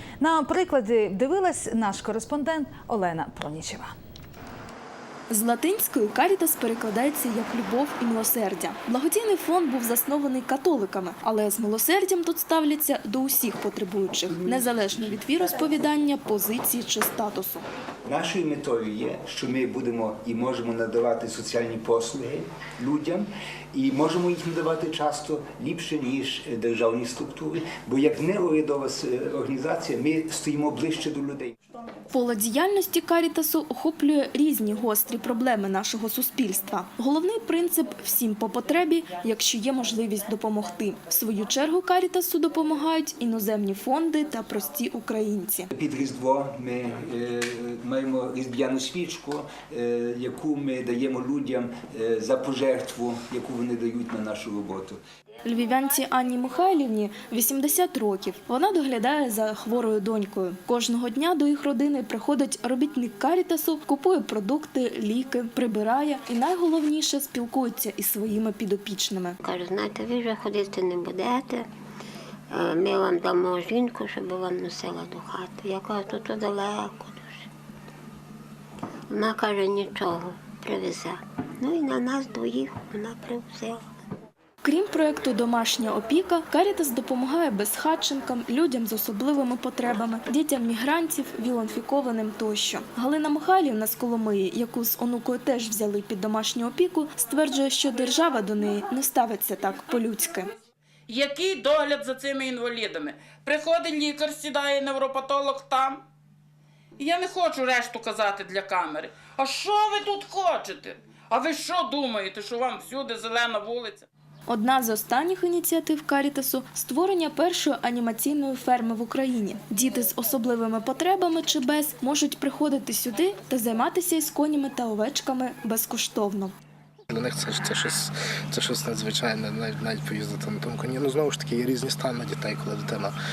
На прикладі дивилась наш кореспондент Олена Пронічева. З латинської карітас перекладається як любов і милосердя. Благодійний фонд був заснований католиками, але з милосердям тут ставляться до усіх потребуючих, незалежно від віросповідання, позиції чи статусу. Нашою метою є, що ми будемо і можемо надавати соціальні послуги людям, і можемо їх надавати часто ліпше ніж державні структури. Бо як неурядова с- організація, ми стоїмо ближче до людей. Поле діяльності карітасу охоплює різні гострі проблеми нашого суспільства. Головний принцип всім по потребі, якщо є можливість допомогти. В свою чергу карітасу допомагають іноземні фонди та прості українці. Під Різдво ми е, маємо різдвяну свічку, е, яку ми даємо людям е, за пожертву, яку вони дають на нашу роботу. Львів'янці Анні Михайлівні 80 років. Вона доглядає за хворою донькою. Кожного дня до їх родини приходить робітник карітасу, купує продукти, ліки, прибирає і найголовніше спілкується із своїми підопічними. Кажу, знаєте, ви вже ходити не будете. Е, Ми вам дамо жінку, щоб вам носила до хати. Я кажу, то далеко дуже. Вона каже, нічого, привезе. Ну і на нас двоїх вона привезла. Крім проекту Домашня опіка, Карітас допомагає безхатченкам, людям з особливими потребами, дітям мігрантів, вілонфікованим тощо. Галина Михайлівна з Коломиї, яку з онукою теж взяли під домашню опіку, стверджує, що держава до неї не ставиться так по-людськи. Який догляд за цими інвалідами? Приходить лікар, сідає невропатолог там. Я не хочу решту казати для камери. А що ви тут хочете? А ви що думаєте, що вам всюди зелена вулиця? Одна з останніх ініціатив Карітасу створення першої анімаційної ферми в Україні. Діти з особливими потребами чи без можуть приходити сюди та займатися із конями та овечками безкоштовно. Для них це, це, щось, це щось надзвичайне, навіть, навіть поїздити на тому коні. Ну, знову ж таки, є різні стани дітей, коли дитина